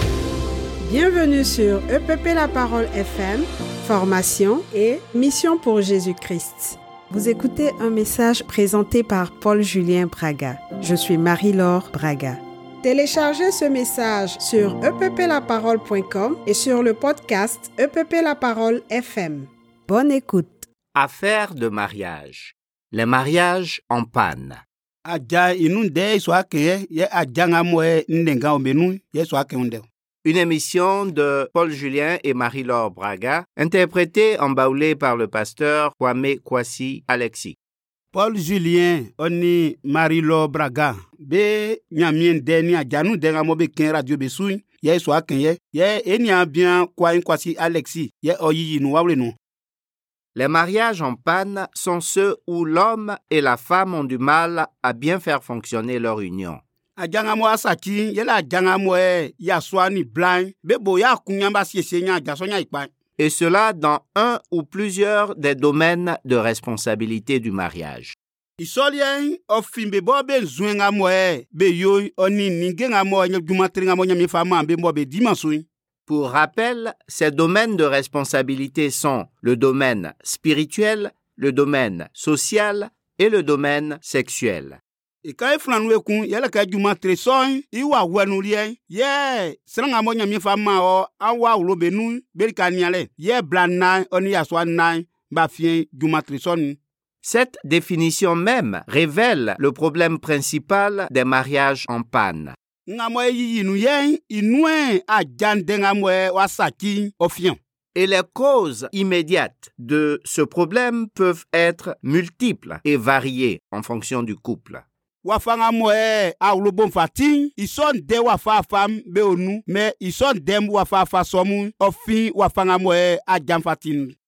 Bienvenue sur EPP La Parole FM, formation et mission pour Jésus-Christ. Vous écoutez un message présenté par Paul-Julien Braga. Je suis Marie-Laure Braga. Téléchargez ce message sur E epplaparole.com et sur le podcast EPP La Parole FM. Bonne écoute. Affaires de mariage. Les mariages en panne. Aja inu de so akeye ye aja nga mo e ndenga omenu ye so ake unde. Une émission de Paul Julien et Marie-Laure Braga, interprétée en baoulé par le pasteur Kwame Kwasi Alexis. Paul Julien oni Marie-Laure Braga be nyamien de ni aja nu de nga mo be ken radio be sun ye so ake ye ye eni abian kwa kwasi Alexis ye oyiyi nu wawle nu. Les mariages en panne sont ceux où l'homme et la femme ont du mal à bien faire fonctionner leur union. ajangamɔ asaki yɛlɛ ajangamɔɛ yasua ni blan be bo ya kunyamba siesie nya jasɔ nya ikpa Et cela dans un ou plusieurs des domaines de responsabilité du mariage. isɔliɛ ɔfin be bɔ be zuengamɔɛ be yo ɔni nigengamɔ nye jumatrengamɔ nyami fama be mɔ be dimasoe Pour rappel, ces domaines de responsabilité sont le domaine spirituel, le domaine social et le domaine sexuel. ika eflanu ekun yɛlɛ kɛ jumatre sɔn iwa wɛnuliɛ yɛ srangamɔ nyami fama ɔ awa wlo be nu berika nialɛ yɛ bla nan ɔni yasua nan ba fiɛ jumatre sɔnu Cette définition même révèle le problème principal des mariages en panne. ngamɔ eyiyinu yɛ inuɛ ajandengamɔɛ wasaki ɔfiɛ Et les causes immédiates de ce problème peuvent être multiples et variées en fonction du couple. wafanga mɔɛ awolobon fati isɔn de wafa afam be onu mɛ isɔn dɛm wafa afa sɔmu ɔfin wafanga mɔɛ ajanfatinu.